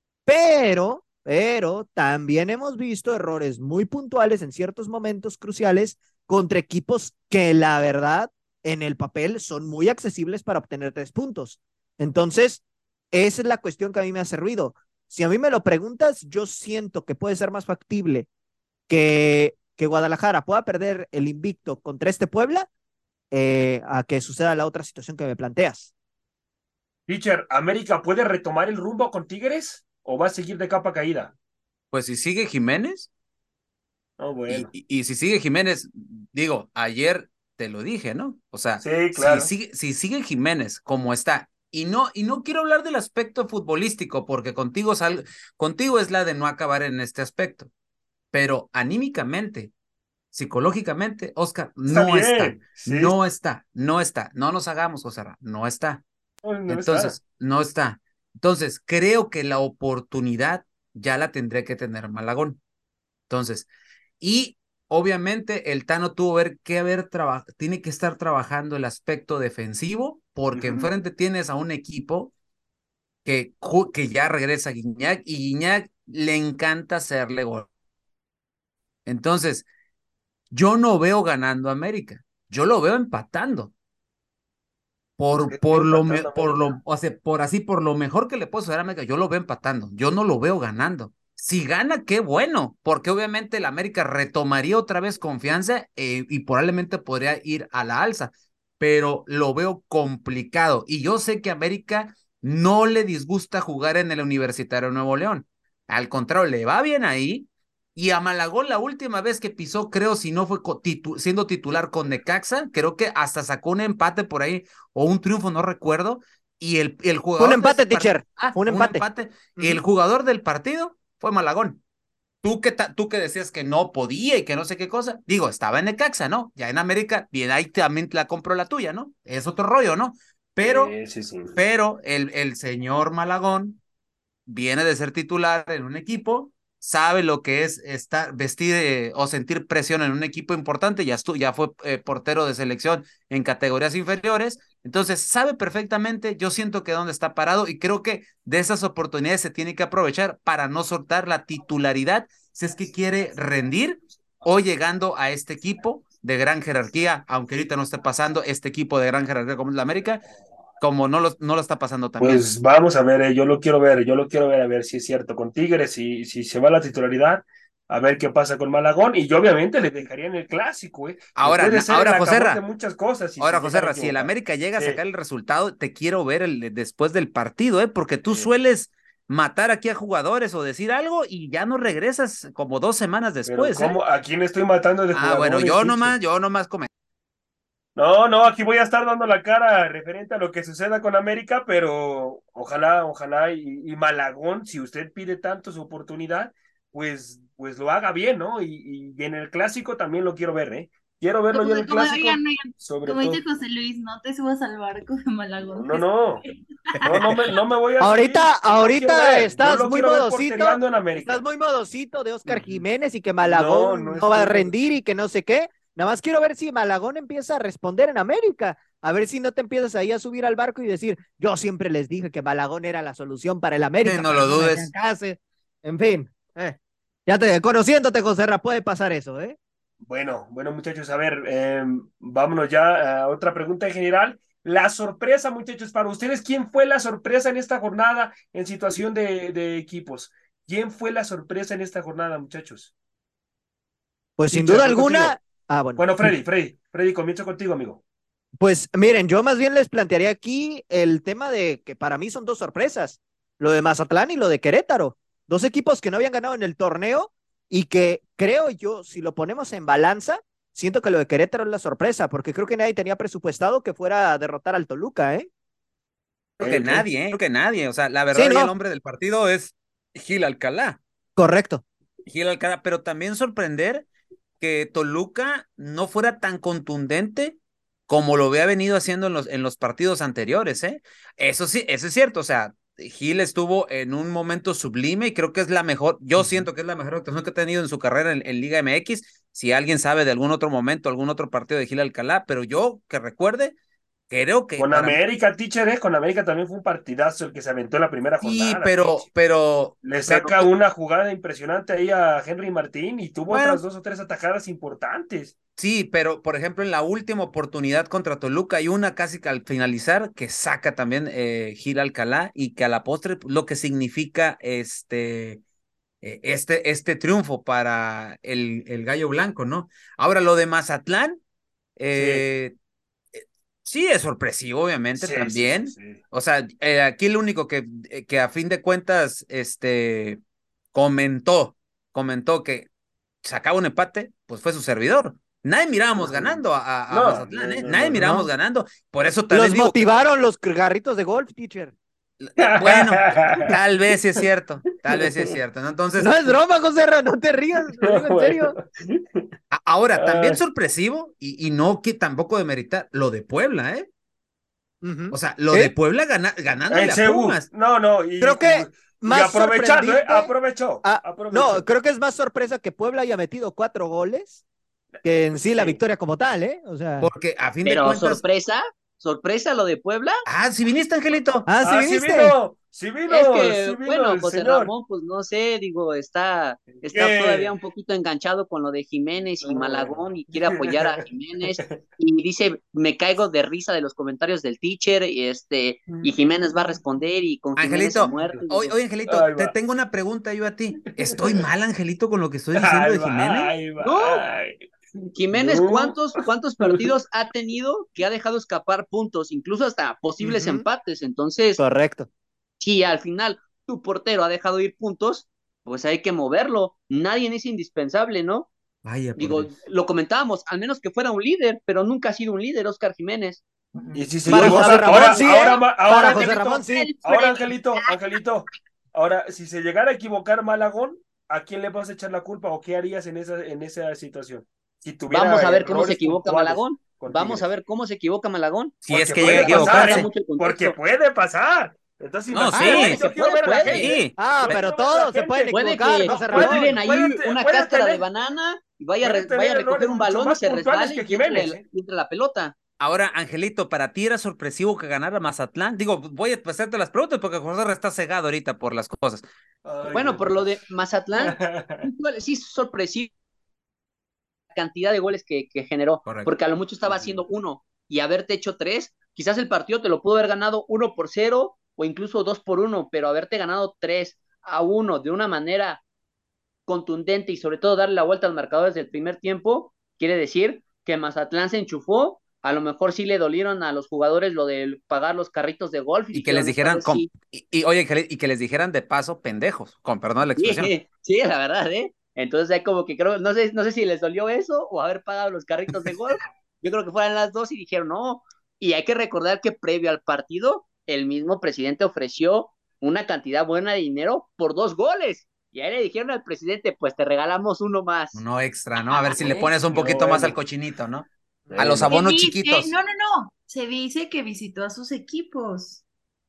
pero pero también hemos visto errores muy puntuales en ciertos momentos cruciales contra equipos que la verdad en el papel son muy accesibles para obtener tres puntos. Entonces, esa es la cuestión que a mí me hace ruido. Si a mí me lo preguntas, yo siento que puede ser más factible que, que Guadalajara pueda perder el invicto contra este Puebla eh, a que suceda la otra situación que me planteas. Teacher, ¿América puede retomar el rumbo con Tigres o va a seguir de capa caída? Pues si sigue Jiménez. Oh, bueno. y, si sigue Jiménez, digo, ayer te lo dije, ¿no? O sea, sí, claro. si, sigue, si sigue Jiménez como está, y no, y no quiero hablar del aspecto futbolístico, porque contigo, sal, contigo es la de no acabar en este aspecto, pero anímicamente, psicológicamente, Oscar, no está, no está, no está, no nos hagamos, José no está. Entonces, no está. Entonces, creo que la oportunidad ya la tendré que tener Malagón. Entonces, y obviamente el Tano tuvo ver que haber tiene que estar trabajando el aspecto defensivo, porque enfrente tienes a un equipo que, que ya regresa a Guiñac y Guiñac le encanta hacerle gol. Entonces, yo no veo ganando a América, yo lo veo empatando. Por, por lo, por lo, o sea, por así, por lo mejor que le puedo hacer a América, yo lo veo empatando, yo no lo veo ganando. Si gana, qué bueno, porque obviamente el América retomaría otra vez confianza eh, y probablemente podría ir a la alza, pero lo veo complicado. Y yo sé que a América no le disgusta jugar en el Universitario de Nuevo León. Al contrario, le va bien ahí, y a Malagón la última vez que pisó, creo, si no fue siendo titular con Necaxa, creo que hasta sacó un empate por ahí o un triunfo, no recuerdo. Y el, el jugador. Un empate, teacher. Ah, un empate. Y el jugador del partido fue Malagón. Tú que, tú que decías que no podía y que no sé qué cosa. Digo, estaba en Necaxa, ¿no? Ya en América, bien, ahí también la compró la tuya, ¿no? Es otro rollo, ¿no? Pero, pero el, el señor Malagón viene de ser titular en un equipo sabe lo que es estar, vestir eh, o sentir presión en un equipo importante, ya, ya fue eh, portero de selección en categorías inferiores, entonces sabe perfectamente, yo siento que dónde está parado y creo que de esas oportunidades se tiene que aprovechar para no soltar la titularidad si es que quiere rendir o llegando a este equipo de gran jerarquía, aunque ahorita no esté pasando este equipo de gran jerarquía como es la América, como no lo, no lo está pasando también. Pues vamos a ver, eh, yo lo quiero ver, yo lo quiero ver a ver si es cierto con Tigres, si, si se va la titularidad, a ver qué pasa con Malagón, y yo obviamente le dejaría en el clásico, ¿eh? Ahora, ahora José muchas cosas. ahora, José si el América llega a sacar el resultado, te quiero ver el, después del partido, ¿eh? Porque tú sueles matar aquí a jugadores o decir algo y ya no regresas como dos semanas después. ¿eh? ¿A quién estoy matando de Ah, bueno, yo nomás, yo nomás comento. No, no, aquí voy a estar dando la cara referente a lo que suceda con América, pero ojalá, ojalá y, Malagón, si usted pide tanto su oportunidad, pues, pues lo haga bien, ¿no? Y, y en el clásico también lo quiero ver, ¿eh? Quiero verlo yo en el clásico. como dice José Luis, no te subas al barco de Malagón. No, no, no, no me, no me voy a Ahorita, ahorita estás muy modosito. Estás muy modosito de Oscar Jiménez y que Malagón no va a rendir y que no sé qué. Nada más quiero ver si Malagón empieza a responder en América. A ver si no te empiezas ahí a subir al barco y decir, yo siempre les dije que Malagón era la solución para el América. no lo dudes. en fin, eh. ya te, conociéndote, José Ra, puede pasar eso, ¿eh? Bueno, bueno, muchachos, a ver, em, vámonos ya a otra pregunta en general. La sorpresa, muchachos, para ustedes, ¿quién fue la sorpresa en esta jornada en situación de, de equipos? ¿Quién fue la sorpresa en esta jornada, muchachos? Pues sin duda alguna, Ah, bueno. Bueno, Freddy, Freddy, Freddy, comienzo contigo, amigo. Pues miren, yo más bien les plantearía aquí el tema de que para mí son dos sorpresas, lo de Mazatlán y lo de Querétaro, dos equipos que no habían ganado en el torneo y que creo yo, si lo ponemos en balanza, siento que lo de Querétaro es la sorpresa, porque creo que nadie tenía presupuestado que fuera a derrotar al Toluca, ¿eh? Creo que nadie, ¿eh? Creo que nadie, o sea, la verdad el nombre del partido es Gil Alcalá. Correcto. Gil Alcalá, pero también sorprender que Toluca no fuera tan contundente como lo había venido haciendo en los, en los partidos anteriores, ¿eh? Eso sí, eso es cierto, o sea, Gil estuvo en un momento sublime y creo que es la mejor, yo siento que es la mejor actuación que ha tenido en su carrera en, en, Liga MX. Si alguien sabe de algún otro momento, algún otro partido de Gil Alcalá, pero yo que recuerde, Creo que. Con América, teacher, ¿eh? con América también fue un partidazo el que se aventó en la primera jornada. Sí, pero, pero. Le saca una jugada impresionante ahí a Henry Martín y tuvo otras dos o tres atajadas importantes. Sí, pero por ejemplo, en la última oportunidad contra Toluca hay una casi que al finalizar que saca también eh, Gil Alcalá y que a la postre lo que significa este. Eh, este, este triunfo para el, el gallo blanco, ¿no? Ahora, lo de Mazatlán, eh, Sí, es sorpresivo, obviamente, Sí, también. sí, sí, sí. O sea, eh, aquí el único que, eh, que a fin de cuentas, este, comentó, comentó que sacaba un empate, pues fue su servidor. Nadie mirábamos ganando a, a- No, Mazatlán, ¿eh? Nadie no, mirábamos no. ganando. Por eso tal vez Los digo, motivaron los garritos de golf, teacher. Bueno, tal vez sí es cierto, tal vez sí es cierto, ¿no? Entonces, No es broma, José Ra, no te rías, lo digo en serio. ahora, también Ay. sorpresivo, y, y no que tampoco demeritar, lo de Puebla, ¿eh? O sea, lo de Puebla gana, ganando Seúl. Pumas. No, no. Y, Creo que y más aprovechando, ¿eh? Aprovechó. Ah, aprovechó. No, creo que es más sorpresa que Puebla haya metido cuatro goles que en sí la Sí. victoria como tal, ¿eh? O sea. Porque a fin de Pero cuentas. sorpresa, sorpresa lo de Puebla. Ah, si viniste, Angelito. Ah, sí, Ah, sí viniste. vino, sí vino, es que, sí vino bueno, José señor. Ramón, pues no sé, digo, está, está ¿Qué? todavía un poquito enganchado con lo de Jiménez y Ah. Malagón y quiere apoyar a Jiménez y dice, me caigo de risa de los comentarios del teacher y este, y Jiménez va a responder y con Jiménez Angelito, digo, Oye, oye, Angelito, te tengo una pregunta yo a ti. ¿Estoy mal, Angelito, con lo que estoy diciendo Ahí de va, Jiménez? ahí va, No. ay. Jiménez. ¿cuántos, ¿cuántos partidos ha tenido que ha dejado escapar puntos, incluso hasta posibles empates? Entonces, Correcto. si al final tu portero ha dejado ir puntos, pues hay que moverlo. Nadie es indispensable, ¿no? Vaya, Digo, Dios. lo comentábamos, al menos que fuera un líder, pero nunca ha sido un líder, Oscar Jiménez. Y si se Para equivoca- José Ramón, ahora, sí, ¿eh? ahora, José Angelito, Ramón, sí. ahora, Angelito, Angelito, ahora, si se llegara a equivocar Malagón, ¿a quién le vas a echar la culpa o qué harías en esa, en esa situación? Si tuviera Vamos a ver cómo se equivoca Malagón. Vamos a ver cómo se equivoca Malagón. Si es que puede llega a pasar, equivocarse. ¿eh? Porque puede pasar. Entonces, No, sí. Se puede, puede. Ah, pero todos se pueden Puede equivocar, que tiren ahí puede- una puede cáscara de banana y vaya, re- vaya a recoger un balón y se resbale que y entre, ¿eh? entre la pelota. Ahora, Angelito, ¿para ti era sorpresivo que ganara Mazatlán? Digo, voy a hacerte las preguntas porque José está cegado ahorita por las cosas. Ay, Bueno, por lo de Mazatlán, sí es sorpresivo cantidad de goles que, que generó, Correcto. porque a lo mucho estaba haciendo uno y haberte hecho tres, quizás el partido te lo pudo haber ganado uno por cero o incluso dos por uno, pero haberte ganado tres a uno de una manera contundente y sobre todo darle la vuelta al marcador desde el primer tiempo, quiere decir que Mazatlán se enchufó, a lo mejor sí le dolieron a los jugadores lo de pagar los carritos de golf. Y que les dijeran, "Esta con- vez sí". y, y, oye, y que les dijeran de paso pendejos, con perdón la expresión. Sí, sí, la verdad, ¿eh? Entonces hay como que creo, no sé, no sé si les dolió eso o haber pagado los carritos de golf. Yo creo que fueran las dos y dijeron no. Y hay que recordar que previo al partido, el mismo presidente ofreció una cantidad buena de dinero por dos goles. Y ahí le dijeron al presidente, pues te regalamos uno más. Uno extra, ¿no? A ver si le Ah, pones un poquito más al cochinito, ¿no? A los abonos dice- chiquitos. No, no, no. Se dice que visitó a sus equipos.